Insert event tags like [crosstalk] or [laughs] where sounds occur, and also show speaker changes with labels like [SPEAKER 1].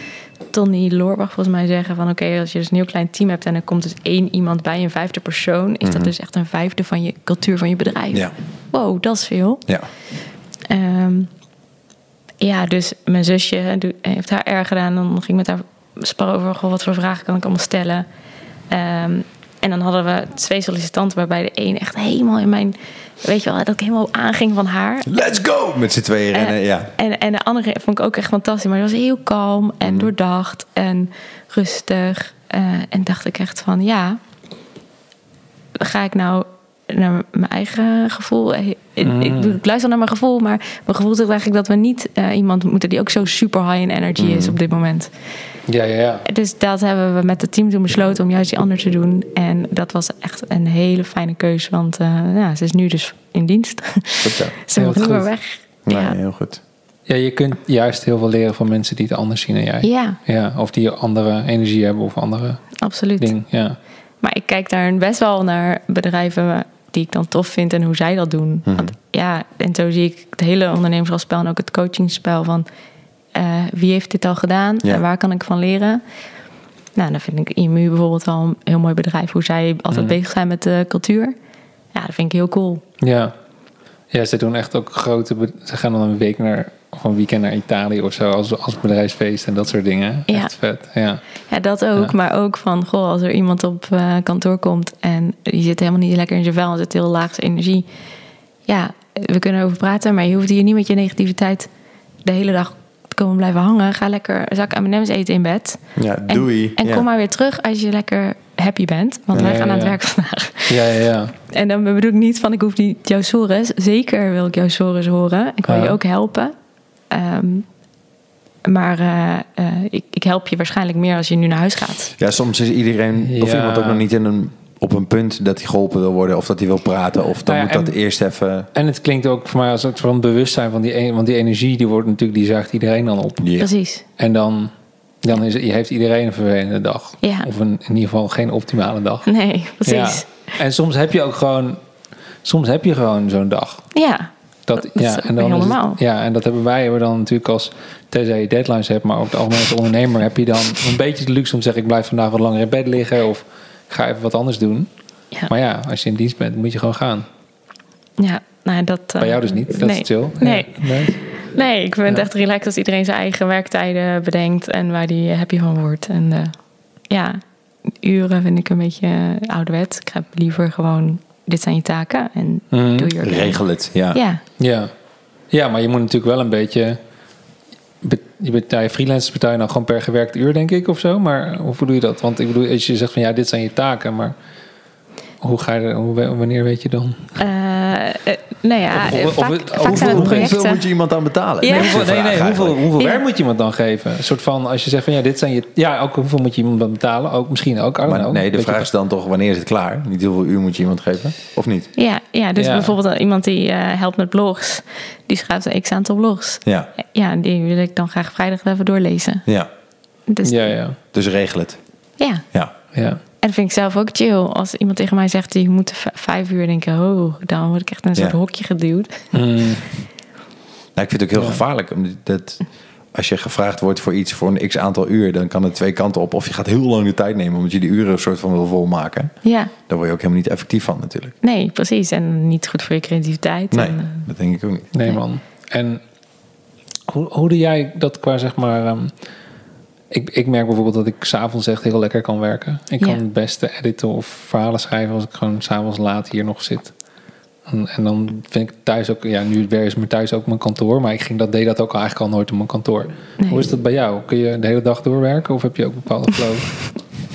[SPEAKER 1] Tony Loorbach volgens mij zeggen van... oké, als je dus een heel klein team hebt en er komt dus één iemand bij, een vijfde persoon... is dat dus echt een vijfde van je cultuur van je bedrijf.
[SPEAKER 2] Ja.
[SPEAKER 1] Wow, dat is veel.
[SPEAKER 2] Ja.
[SPEAKER 1] Ehm, ja, dus mijn zusje doe- heeft haar erg gedaan. Dan ging ik met haar sparren over goh, wat voor vragen kan ik allemaal stellen. Ehm, en dan hadden we twee sollicitanten, waarbij de een echt helemaal in mijn. Weet je wel, dat ik helemaal aanging van haar.
[SPEAKER 2] Let's go! Met z'n tweeën rennen,
[SPEAKER 1] Eh,
[SPEAKER 2] ja.
[SPEAKER 1] en, en de andere vond ik ook echt fantastisch. Maar die was heel kalm en doordacht en rustig. Eh, en dacht ik echt van, ja, ga ik nou naar mijn eigen gevoel? Eh, Ik, ik, ik luister naar mijn gevoel, maar mijn gevoel zegt eigenlijk dat we niet eh, iemand moeten die ook zo super high in energy is op dit moment.
[SPEAKER 3] Ja, ja, ja.
[SPEAKER 1] Dus dat hebben we met het team toen besloten om juist die ander te doen. En dat was echt een hele fijne keuze, want eh, ja, ze is nu dus in dienst.
[SPEAKER 2] Goed Nou
[SPEAKER 1] [laughs]
[SPEAKER 2] zo.
[SPEAKER 1] ze
[SPEAKER 3] Ja,
[SPEAKER 1] mag
[SPEAKER 3] wat
[SPEAKER 1] niet meer
[SPEAKER 3] goed.
[SPEAKER 1] weg.
[SPEAKER 2] Nee,
[SPEAKER 1] ja.
[SPEAKER 2] heel goed.
[SPEAKER 3] Ja, je kunt juist heel veel leren van mensen die het anders zien dan jij.
[SPEAKER 1] ja,
[SPEAKER 3] Ja, of die andere energie hebben of andere
[SPEAKER 1] absoluut.
[SPEAKER 3] ding. Ja.
[SPEAKER 1] Maar ik kijk daar best wel naar bedrijven die ik dan tof vind en hoe zij dat doen. Want ja, en zo zie ik het hele ondernemerschapsspel en ook het coachingspel van eh, wie heeft dit al gedaan
[SPEAKER 2] Ja.
[SPEAKER 1] en waar kan ik van leren. Nou, dan vind ik IMU bijvoorbeeld wel een heel mooi bedrijf, hoe zij altijd bezig zijn met de cultuur. Ja, dat vind ik heel cool.
[SPEAKER 3] ja. Ja, ze doen echt ook grote... be- Ze gaan dan een week naar of een weekend naar Italië of zo als, als bedrijfsfeest en dat soort dingen.
[SPEAKER 1] Ja.
[SPEAKER 3] Echt vet. Ja.
[SPEAKER 1] Ja, dat ook.
[SPEAKER 3] Ja.
[SPEAKER 1] Maar ook van, goh, als er iemand op eh, kantoor komt en die zit helemaal niet lekker in zijn vel en zit heel laag zijn energie. Ja, we kunnen erover praten, maar je hoeft hier niet met je negativiteit de hele dag te komen blijven hangen. Ga lekker een zak M&M's eten in bed.
[SPEAKER 2] Ja,
[SPEAKER 1] En,
[SPEAKER 2] doei.
[SPEAKER 1] En
[SPEAKER 2] Ja.
[SPEAKER 1] kom maar weer terug als je lekker happy bent. Want wij
[SPEAKER 3] Ja,
[SPEAKER 1] gaan aan het
[SPEAKER 3] ja.
[SPEAKER 1] werk vandaag.
[SPEAKER 3] Ja, ja, ja.
[SPEAKER 1] En dan bedoel ik niet van ik hoef niet jouw sores. Zeker wil ik jouw sores horen. Ik wil
[SPEAKER 3] Ja.
[SPEAKER 1] je ook helpen. Ehm, maar eh, eh, ik, ik help je waarschijnlijk meer als je nu naar huis gaat.
[SPEAKER 2] Ja, soms is iedereen of
[SPEAKER 3] Ja.
[SPEAKER 2] iemand ook nog niet in een, op een punt dat hij geholpen wil worden of dat hij wil praten. Of dan
[SPEAKER 3] Nou ja,
[SPEAKER 2] moet dat
[SPEAKER 3] en-
[SPEAKER 2] eerst even.
[SPEAKER 3] En het klinkt ook voor mij als een soort van bewustzijn van die, en- want die energie, die wordt natuurlijk, die zaagt iedereen dan op.
[SPEAKER 1] Precies.
[SPEAKER 3] En dan, dan is, heeft iedereen een vervelende dag.
[SPEAKER 1] Ja.
[SPEAKER 3] Of een, in ieder geval geen optimale dag.
[SPEAKER 1] Nee, precies.
[SPEAKER 3] Ja. En soms heb je ook gewoon, soms heb je gewoon zo'n dag.
[SPEAKER 1] Ja,
[SPEAKER 3] Dat,
[SPEAKER 1] Dat
[SPEAKER 3] ja,
[SPEAKER 1] is ook
[SPEAKER 3] en dan
[SPEAKER 1] heel
[SPEAKER 3] is het-
[SPEAKER 1] normaal.
[SPEAKER 3] ja, en dat hebben wij hebben dan natuurlijk als, tenzij je deadlines hebt, maar ook de algemene ondernemer heb je dan een beetje de luxe om te zeggen, ik blijf vandaag wat langer in bed liggen of ik ga even wat anders doen.
[SPEAKER 1] Ja.
[SPEAKER 3] Maar ja, als je in dienst bent, moet je gewoon gaan.
[SPEAKER 1] Ja, nou, dat, eh,
[SPEAKER 3] Bij jou dus niet, dat
[SPEAKER 1] nee.
[SPEAKER 3] is chill.
[SPEAKER 1] Nee.
[SPEAKER 3] Ja, nice.
[SPEAKER 1] nee, ik vind het echt relaxed als iedereen zijn eigen werktijden bedenkt en waar die happy van wordt. En eh, ja, uren vind ik een beetje ouderwet. Ik heb liever gewoon, dit zijn je taken en
[SPEAKER 3] Mhm.
[SPEAKER 1] doe je werk.
[SPEAKER 2] Regel het. Ja.
[SPEAKER 1] Ja,
[SPEAKER 3] Ja. ja, maar je moet natuurlijk wel een beetje. be- Je betaalt freelancers betaal je nou gewoon per gewerkt uur, denk ik, of zo. Maar hoe doe je dat? Want ik bedoel, als je zegt van ja, dit zijn je taken, maar hoe ga je, er- hoe, wanneer weet je dan?
[SPEAKER 1] Eh, eh, nou ja,
[SPEAKER 3] Of- of-
[SPEAKER 1] vaak,
[SPEAKER 3] of-
[SPEAKER 1] vaak
[SPEAKER 3] hoeveel-
[SPEAKER 1] zijn het
[SPEAKER 3] hoeveel
[SPEAKER 2] Hoeveel
[SPEAKER 1] projecten.
[SPEAKER 2] moet je iemand dan betalen?
[SPEAKER 1] Ja.
[SPEAKER 2] Dat is de
[SPEAKER 3] Hoeveel, nee,
[SPEAKER 2] vraag
[SPEAKER 3] nee,
[SPEAKER 2] eigenlijk.
[SPEAKER 3] hoeveel, hoeveel
[SPEAKER 1] Ja.
[SPEAKER 3] werk moet je iemand dan geven? Een soort van, als je zegt van ja, dit zijn je. Ja, ook hoeveel moet je iemand dan betalen? Ook misschien ook. I don't
[SPEAKER 2] Maar
[SPEAKER 3] know.
[SPEAKER 2] nee, de
[SPEAKER 3] Weet je-
[SPEAKER 2] vraag is dan toch wanneer is het klaar? Niet hoeveel uur moet je iemand geven? Of niet?
[SPEAKER 1] Ja, ja, dus
[SPEAKER 3] Ja.
[SPEAKER 1] bijvoorbeeld iemand die eh, helpt met blogs. Die schrijft een x aantal blogs.
[SPEAKER 2] Ja.
[SPEAKER 1] Ja, die wil ik dan graag vrijdag even doorlezen.
[SPEAKER 2] Ja.
[SPEAKER 1] Dus,
[SPEAKER 3] Ja, ja,
[SPEAKER 2] Dus regel het.
[SPEAKER 1] ja.
[SPEAKER 2] Ja.
[SPEAKER 3] ja.
[SPEAKER 1] En dat vind ik zelf ook chill. Als iemand tegen mij zegt, je moet v- vijf uur denken, oh, dan word ik echt in een soort
[SPEAKER 2] Ja.
[SPEAKER 1] hokje geduwd.
[SPEAKER 3] Mm,
[SPEAKER 2] Nou, ik vind het ook heel gevaarlijk. Omdat dat, als je gevraagd wordt voor iets voor een x aantal uur, dan kan het twee kanten op. Of je gaat heel lang de tijd nemen omdat je die uren een soort van wil volmaken.
[SPEAKER 1] Ja,
[SPEAKER 2] Daar word je ook helemaal niet effectief van natuurlijk.
[SPEAKER 1] nee, precies. En niet goed voor je creativiteit.
[SPEAKER 2] Nee,
[SPEAKER 1] En, eh,
[SPEAKER 2] dat denk ik ook niet.
[SPEAKER 3] nee, man. En hoe, hoe doe jij dat qua zeg maar. ehm, ik, ik merk bijvoorbeeld dat ik s'avonds echt heel lekker kan werken. Ik kan
[SPEAKER 1] Ja.
[SPEAKER 3] het beste editen of verhalen schrijven als ik gewoon s'avonds laat hier nog zit. En, en dan vind ik thuis ook, ja, nu weer is mijn thuis ook mijn kantoor, maar ik ging dat, deed dat ook al eigenlijk al nooit op mijn kantoor.
[SPEAKER 1] Nee.
[SPEAKER 3] Hoe is dat bij jou? Kun je de hele dag doorwerken of heb je ook bepaalde flow?
[SPEAKER 1] [laughs] eh,